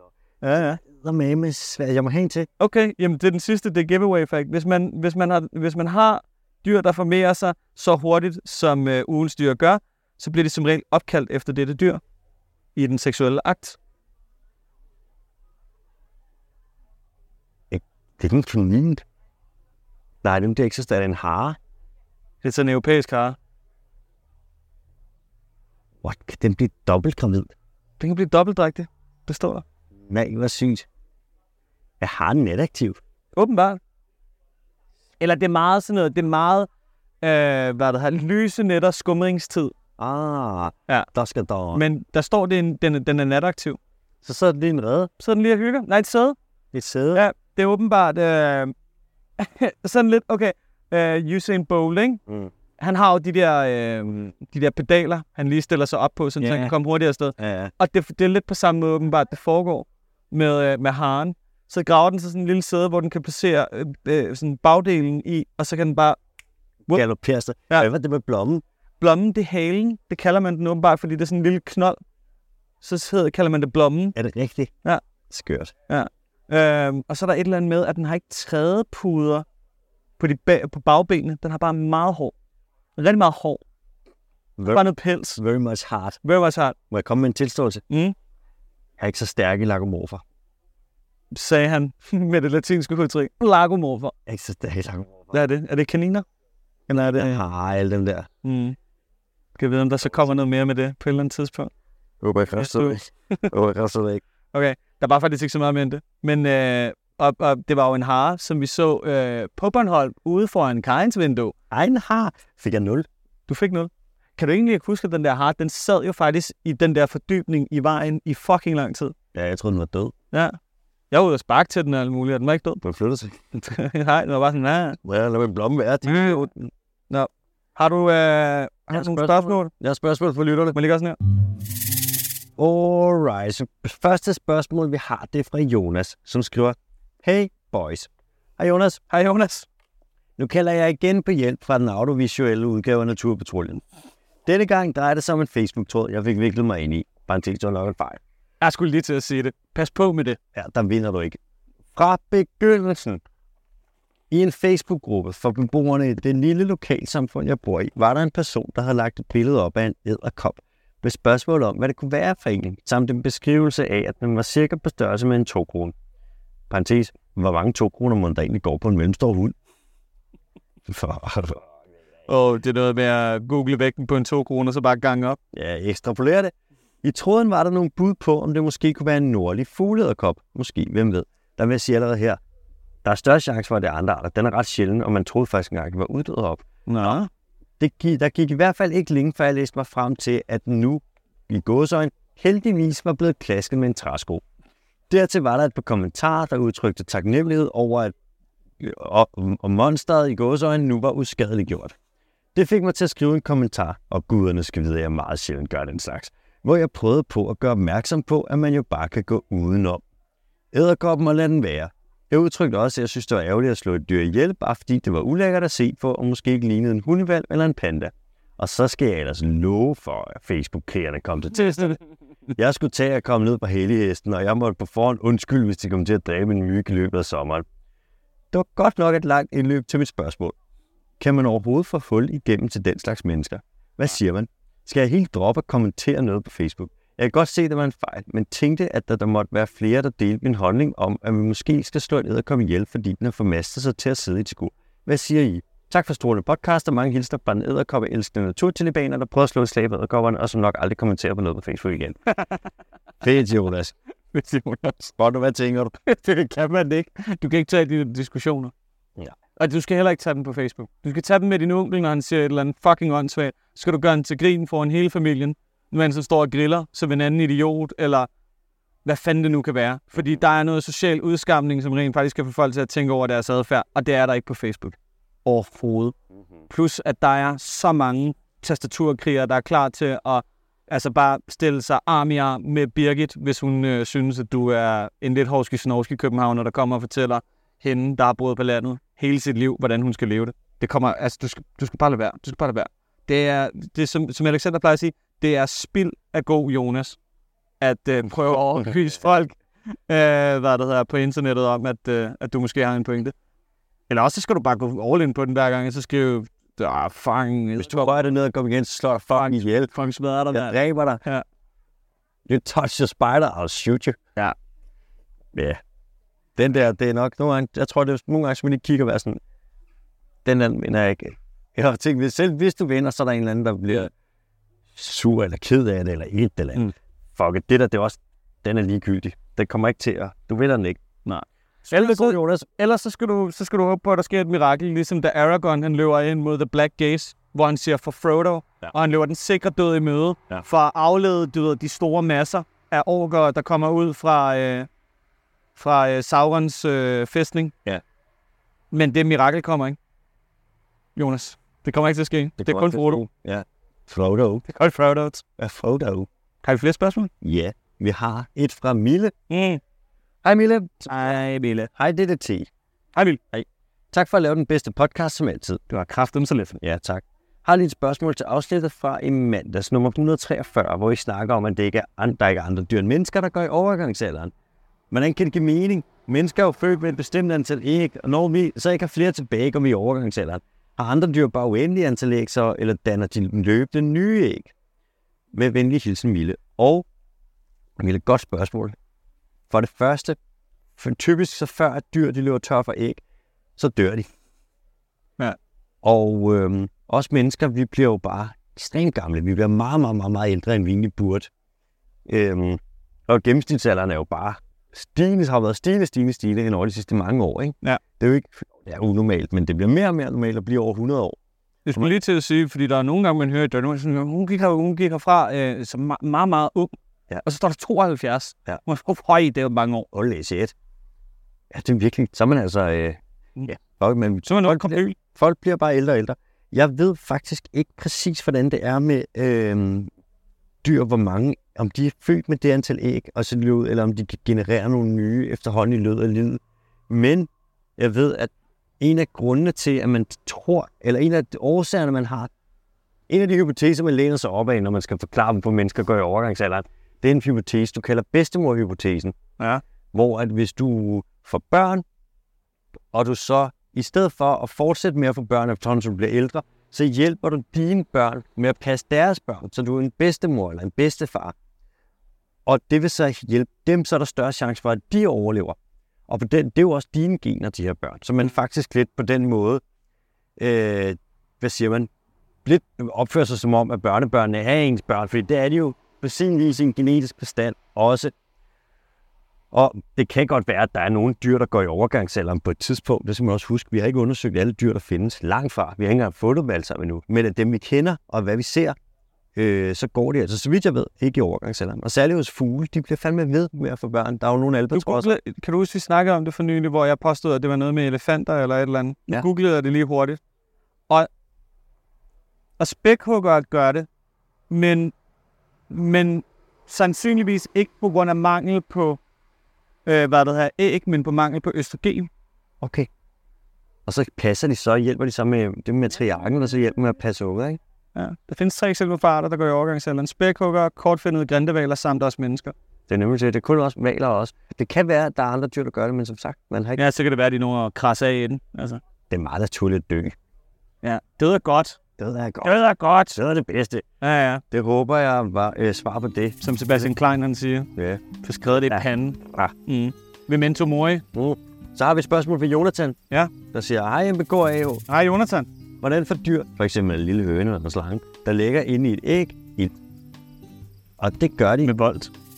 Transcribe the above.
Ja, ja. Eddermame svært. Jeg må have en til. Okay, jamen det er den sidste, det er giveaway fact. Hvis man, hvis man, har, hvis man har dyr, der formerer sig så hurtigt, som øh, ugens dyr gør, så bliver de som regel opkaldt efter dette dyr i den seksuelle akt. Det er den kanin. Nej, den der eksisterer en hare. Det er sådan en europæisk hare. What? Kan den blive dobbelt gravid? Den kan blive dobbeltdrægtig. Det står der. Nej, hvor sygt. Jeg har en nataktiv. Åbenbart. Eller det er meget sådan noget, det er meget, øh, hvad der her, lyse netter skumringstid. Ah, Ja. der skal der... Men der står, det er en, den, den er nataktiv. Så så er det lige en redde. Så er den lige og hygger. Nej, et sæde. Lidt sæde. Ja, det er åbenbart øh, sådan lidt, okay, øh, Usain Bolt, ikke? Mm. han har jo de der, øh, de der pedaler, han lige stiller sig op på, sådan, yeah. så Ja. han kan komme hurtigere afsted. Ja. Og det, det er lidt på samme måde åbenbart, det foregår med, øh, med haren. Så graver den så sådan en lille sæde, hvor den kan placere øh, øh, sådan bagdelen i, og så kan den bare Wup. Galopperer sig. Ja. Ja. Hvad var det med blommen? blommen, det er halen. Det kalder man den åbenbart, fordi det er sådan en lille knold. Så hedder, kalder man det blommen. Er det rigtigt? Ja. Skørt. Øhm, og så er der et eller andet med, at den har ikke trædepuder på, de bag, på bagbenene. Den har bare meget hår. Rigtig meget hår. Very, Bare noget pels. very much hard. Very much hard, Må jeg komme med en tilståelse? Mm. Jeg er ikke så stærk i lagomorfer. sagde han med det latinske udtryk. Lagomorfer. Jeg er ikke så stærk i lagomorfer. Hvad er det? Er det kaniner? Eller er det... Jeg har alle dem der. Mm. Skal jeg vide, om der så kommer noget mere med det på et eller andet tidspunkt? Håber jeg resten af det Håber jeg resten ikke. Der var faktisk ikke så meget med det. Men øh, og, og, det var jo en hare, som vi så øh, på Bornholm ude foran Karins vindue. Ej, en har. Fik jeg 0? Du fik noget. Kan du egentlig ikke huske, at den der hare, den sad jo faktisk i den der fordybning i vejen i fucking lang tid. Ja, jeg troede, den var død. Ja. Jeg var ude og sparke til den og alt muligt, og den var ikke død. Den flyttede sig. Nej, den var bare sådan, nej. Må jeg lade min blomme være? Mm. De... Nå. Har du, øh, har du nogle spørgsmål. spørgsmål? Jeg har spørgsmål for lytterne. Må jeg ligge også sådan her? Alright, så første spørgsmål, vi har, det er fra Jonas, som skriver, Hey boys. Hej Jonas, Hej Jonas. nu kalder jeg igen på hjælp fra den audiovisuelle udgave af Naturpatruljen. Denne gang drejer det sig om en Facebook-tråd, jeg fik viklet mig ind i. Parenthes, det var nok en fejl. Jeg skulle lige til at sige det. Pas på med det. Ja, der vinder du ikke. Fra begyndelsen i en Facebook-gruppe for beboerne i det lille lokalsamfund, jeg bor i, var der en person, der havde lagt et billede op af en æderkop med spørgsmål om, hvad det kunne være for en, samt en beskrivelse af, at den var cirka på størrelse med en 2 krone. Parenthes, hvor mange 2 kroner må der egentlig går på en mellemstor hund? For- Åh, oh, det er noget med at google vægten på en 2 kroner, så bare gange op. Ja, ekstrapolere det. I tråden var der nogle bud på, om det måske kunne være en nordlig fuglederkop. Måske, hvem ved. Der vil jeg sige allerede her, der er større chance for, at det er andre arter. Den er ret sjælden, og man troede faktisk engang, at den var uddød op. Nå. Det gik, der gik i hvert fald ikke længe, før jeg læste mig frem til, at den nu i gåsøjne heldigvis var blevet klasket med en træsko. Dertil var der et par kommentarer, der udtrykte taknemmelighed over, at øh, og, og monsteret i gåsøjne nu var uskadeligt gjort. Det fik mig til at skrive en kommentar, og guderne skal vide, at jeg meget sjældent gør den slags, hvor jeg prøvede på at gøre opmærksom på, at man jo bare kan gå udenom. Æderkoppen og lad den være. Jeg udtrykte også, at jeg synes, det var ærgerligt at slå et dyr ihjel, bare fordi det var ulækkert at se på, og måske ikke lignede en hundevalg eller en panda. Og så skal jeg ellers love for, at Facebook-kærerne kom til Testet. jeg skulle tage at komme ned på helgehesten, og jeg måtte på forhånd undskylde, hvis de kom til at dræbe en myg i løbet af sommeren. Det var godt nok et langt indløb til mit spørgsmål. Kan man overhovedet få hul igennem til den slags mennesker? Hvad siger man? Skal jeg helt droppe at kommentere noget på Facebook? Jeg kan godt se, at det var en fejl, men tænkte, at der, der måtte være flere, der delte min holdning om, at vi måske skal slå ned og komme ihjel, fordi den har formastet sig til at sidde i et skur. Hvad siger I? Tak for strålende podcast, og mange hilsner fra en æderkoppe elskende naturtalibaner, der prøver at slå et slag på æderkopperne, og som nok aldrig kommenterer på noget på Facebook igen. Fedt, Jonas. Hvis Jonas. Godt, hvad tænker du? det kan man ikke. Du kan ikke tage de diskussioner. Nej. Og du skal heller ikke tage dem på Facebook. Du skal tage dem med din onkel, når han siger et eller andet fucking åndssvagt. Så skal du gøre den til grin foran hele familien, mens han står og griller som en anden idiot, eller hvad fanden det nu kan være. Fordi der er noget social udskamning, som rent faktisk kan få folk til at tænke over deres adfærd, og det er der ikke på Facebook. Overhovedet. Plus, at der er så mange tastaturkrigere, der er klar til at altså bare stille sig arm i arm med Birgit, hvis hun øh, synes, at du er en lidt hårdske snorske københavner, der kommer og fortæller hende, der har boet på landet hele sit liv, hvordan hun skal leve det. Det kommer, altså, du skal, du skal bare lade være. Du skal bare lade være. Det er, det er som, som Alexander plejer at sige, det er spild af god Jonas, at øh, prøve at overbevise folk, øh, hvad det hedder, på internettet om, at, øh, at du måske har en pointe. Eller også så skal du bare gå all in på den hver gang, og så skrive, ah, fang, Hvis du rører det ned og kommer igen, så slår jeg fucking ihjel. fang smadrer dig, Jeg mand. dræber dig. Ja. You touch the spider, I'll shoot you. Ja. Ja. Den der, det er nok nogle gange, jeg tror, det er nogle gange, som man ikke kigger og være sådan, den der mener jeg ikke. Jeg har tænkt, hvis selv hvis du vinder, så er der en eller anden, der bliver sur eller ked af det, eller et eller andet. Mm. Mm. Fuck it, det der, det er også, den er ligegyldig. Den kommer ikke til at, du vinder den ikke. Ellers, så- Jonas. ellers så, skal du, så skal du håbe på, at der sker et mirakel, ligesom da Aragorn han løber ind mod The Black Gates, hvor han siger for Frodo, ja. Ja. og han løber den sikre død i møde, ja. Ja. for at aflede du ved, de store masser af orker, der kommer ud fra, øh, fra øh, Saurons øh, fæstning. Ja. Men det mirakel kommer ikke. Jonas, det kommer ikke til at ske. Det, det er kommer kun til at Frodo. Ja. Frodo. Det er kun Frodo. Ja, Frodo. Har vi flere spørgsmål? Ja, vi har et fra Mille. Mm. Hej Mille. Ej, Mille. Hej, det er T. Hej, Mille. Tak for at lave den bedste podcast som altid. Du har kraftet så lidt. Ja, tak. Har lige et spørgsmål til afsnittet fra i mandags nummer 143, hvor I snakker om, at det ikke er andre, der ikke er andre dyr end mennesker, der går i overgangsalderen. Hvordan kan det give mening? Mennesker er jo født med et bestemt antal æg, og når vi så ikke har flere tilbage, går vi i overgangsalderen. Har andre dyr bare uendelige antal æg, så, eller danner de løbende nye æg? Med venlig hilsen, Mille. Og, Mille, godt spørgsmål. For det første, for typisk så før at dyr de løber tør for æg, så dør de. Og øhm, os mennesker, vi bliver jo bare ekstremt gamle. Vi bliver meget, meget, meget, meget ældre, end vi egentlig burde. Øhm, og gennemsnitsalderen er jo bare stigende, har været stigende, stigende, stigende hen over de sidste mange år. Ikke? Ja. Det er jo ikke det er unormalt, men det bliver mere og mere normalt at blive over 100 år. Jeg skulle lige til at sige, fordi der er nogle gange, man hører, at der er nogen, der siger, hun gik, her, hun gik herfra øh, som meget, meget, meget ung. Ja. Og så står der 72. Ja. Man skal, høj, det er jo mange år. Og læse et. Ja, det er virkelig. Så er man altså... Øh, Mm. ja, fuck, man, Så er man nok Folk kommet bliver- øl. folk bliver bare ældre og ældre. Jeg ved faktisk ikke præcis, hvordan det er med øh, dyr, hvor mange, om de er født med det antal æg, og så lød, eller om de kan generere nogle nye efterhånden i lød og lid. Men jeg ved, at en af grundene til, at man tror, eller en af årsagerne, man har, en af de hypoteser, man læner sig op af, når man skal forklare, hvorfor mennesker går i overgangsalderen, det er en hypotese, du kalder bedstemorhypotesen. Ja. Hvor at hvis du får børn, og du så, i stedet for at fortsætte med at få børn, efterhånden som du bliver ældre, så hjælper du dine børn med at passe deres børn, så du er en bedstemor eller en bedstefar. Og det vil så hjælpe dem, så er der større chance for, at de overlever. Og på den, det er jo også dine gener, de her børn. Så man faktisk lidt på den måde, øh, hvad siger man, lidt opfører sig som om, at børnebørnene er ens børn, fordi det er de jo på sin vis i en genetisk bestand også. Og det kan godt være, at der er nogle dyr, der går i overgangsalderen på et tidspunkt. Det skal man også huske. Vi har ikke undersøgt alle dyr, der findes langt fra. Vi har ikke engang fundet dem alle sammen endnu. Men af dem, vi kender og hvad vi ser, øh, så går det altså, så vidt jeg ved, ikke i overgangsalderen. Og særligt hos fugle, de bliver fandme ved med at få børn. Der er jo nogle af dem, der Du tror også, googlede, kan du huske, vi snakkede om det for nylig, hvor jeg påstod, at det var noget med elefanter eller et eller andet. Nu Ja. googlede jeg det lige hurtigt. Og, og spækhugger gør det, men, men sandsynligvis ikke på grund af mangel på, øh, hvad det her, æg, men på mangel på østrogen. okay. Og så passer de så, og hjælper de så med det med triangen, og så hjælper med at passe unger, ikke? Ja. Der findes tre eksempler på arter, der går i overgangsalderen. Spækhugger, kortfindede grindevaler samt også mennesker. Det er nemlig det. Det er kun også maler også. Det kan være, at der er andre dyr, der gør det, men som sagt, man har ikke... Ja. Ja, så kan det være, at de er nogen at krasse af i den. Altså. Det er meget naturligt at dø. Ja. Det er godt. Det er godt. Det er godt. Det er det bedste. Ja, ja. Det håber jeg var øh, svar på det. Som Sebastian Klein han siger. Ja. Få skrevet det i panden. Ja. Mm. Memento mori. Mm. Så har vi et spørgsmål fra Jonathan. Ja. Der siger, hej MBK AO. Hej, Jonathan. Hvordan får dyr, for eksempel en lille høne eller en slange, der ligger inde i et æg, ild? Og det gør de. Med voldt.